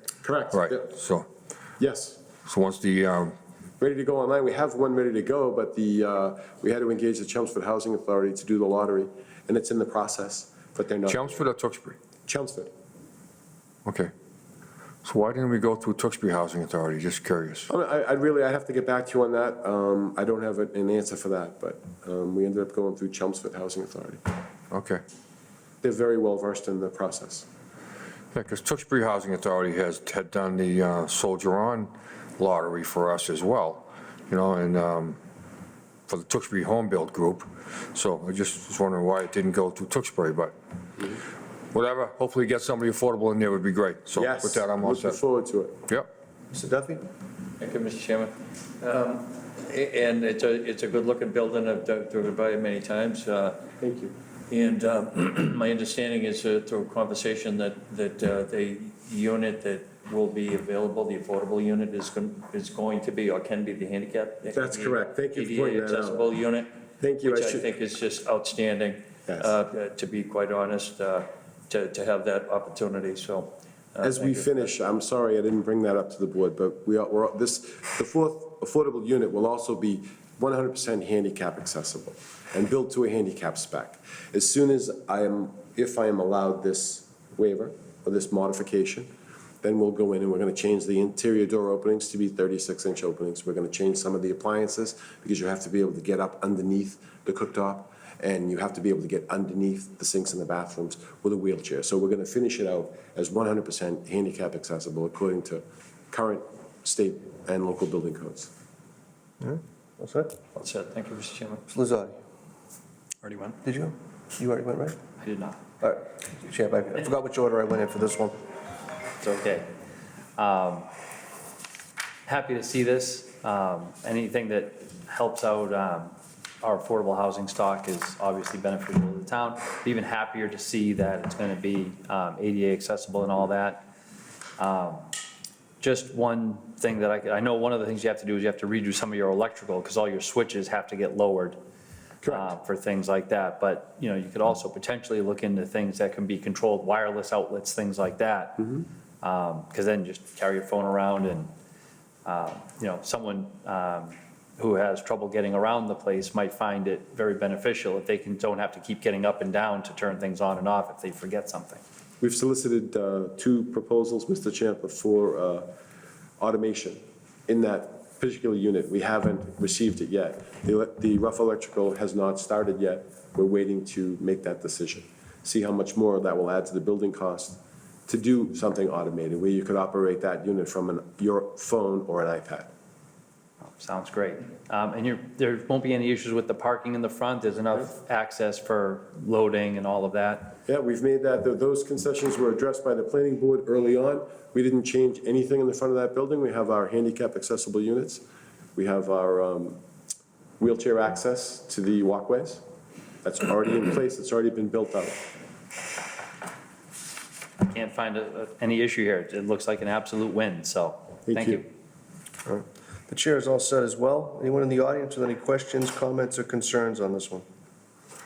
Correct. Right, Yep. so, Yes. so once the, um, Ready to go online. We have one ready to go, but the, uh, we had to engage the Chelmsford Housing Authority to do the lottery, and it's in the process, but they're not. Chelmsford or Tewksbury? Chelmsford. Okay. So why didn't we go through Tewksbury Housing Authority? Just curious. Um, I- I, I really, I have to get back to you on that. Um, I don't have an an answer for that, but um, we ended up going through Chelmsford Housing Authority. Okay. They're very well versed in the process. Yeah, because Tewksbury Housing Authority has, had done the uh, Soldier On lottery for us as well, you know, and um, for the Tewksbury Home Build Group. So I just was wondering why it didn't go through Tewksbury, but whatever. Hopefully get somebody affordable in there would be great. So Yes. with that, I'm all Looking set. forward to it. Yep. Mr. Duffy? Thank you, Mr. Chairman. Um, a- And it's a, it's a good-looking building, I've dug- driven by it many times. uh, Thank you. And um, my understanding is uh, through conversation that, that uh, the unit that will be available, the affordable unit is, gon- is going to be or can be the handicap. That's correct. Thank you for ADA pointing that out. accessible unit. Thank you. I Which I should- think is just outstanding, Yes. uh, to be quite honest, uh, to, to have that opportunity, so. uh, As we thank you. finish, I'm sorry, I didn't bring that up to the board, but we are, we're, this, the fourth affordable unit will also be 100% handicap accessible and built to a handicap spec. As soon as I am, if I am allowed this waiver or this modification, then we'll go in and we're gonna change the interior door openings to be 36-inch openings. We're gonna change some of the appliances because you have to be able to get up underneath the cooktop and you have to be able to get underneath the sinks in the bathrooms with a wheelchair. So we're gonna finish it out as 100% handicap accessible according to current state and local building codes. What's that? All set. Thank you, Mr. Chairman. Mr. Lozardi? Already went? Did you? You already went, right? I did not. All right. Champ, I I forgot which order I went in for this one. It's okay. Um, Happy to see this. Um, Anything that helps out um, our affordable housing stock is obviously beneficial to the town. Even happier to see that it's going to be um, ADA accessible and all that. Um, Just one thing that I, could- I know one of the things you have to do is you have to redo some of your electrical because all your switches have to get lowered uh, for things like that. But, you know, you could also potentially look into things that can be controlled, wireless outlets, things like that. Because Um, then just carry your phone around and, uh, you know, someone um, who has trouble getting around the place might find it very beneficial if they can, don't have to keep getting up and down to turn things on and off if they forget something. We've solicited uh, two proposals, Mr. Champa, for uh, automation in that particular unit. We haven't received it yet. The ele- The rough electrical has not started yet. We're waiting to make that decision. See how much more that will add to the building cost to do something automated, where you could operate that unit from an- your phone or an iPad. Sounds great. Um, And you're, there won't be any issues with the parking in the front? There's enough access for loading and all of that? Yeah, we've made that, tho- those concessions were addressed by the planning board early on. We didn't change anything in the front of that building. We have our handicap accessible units. We have our um, wheelchair access to the walkways. That's already in place, it's already been built out. Can't find a- a- any issue here. It looks like an absolute win, so, Thank thank you. you. The chair is all set as well. Anyone in the audience with any questions, comments, or concerns on this one?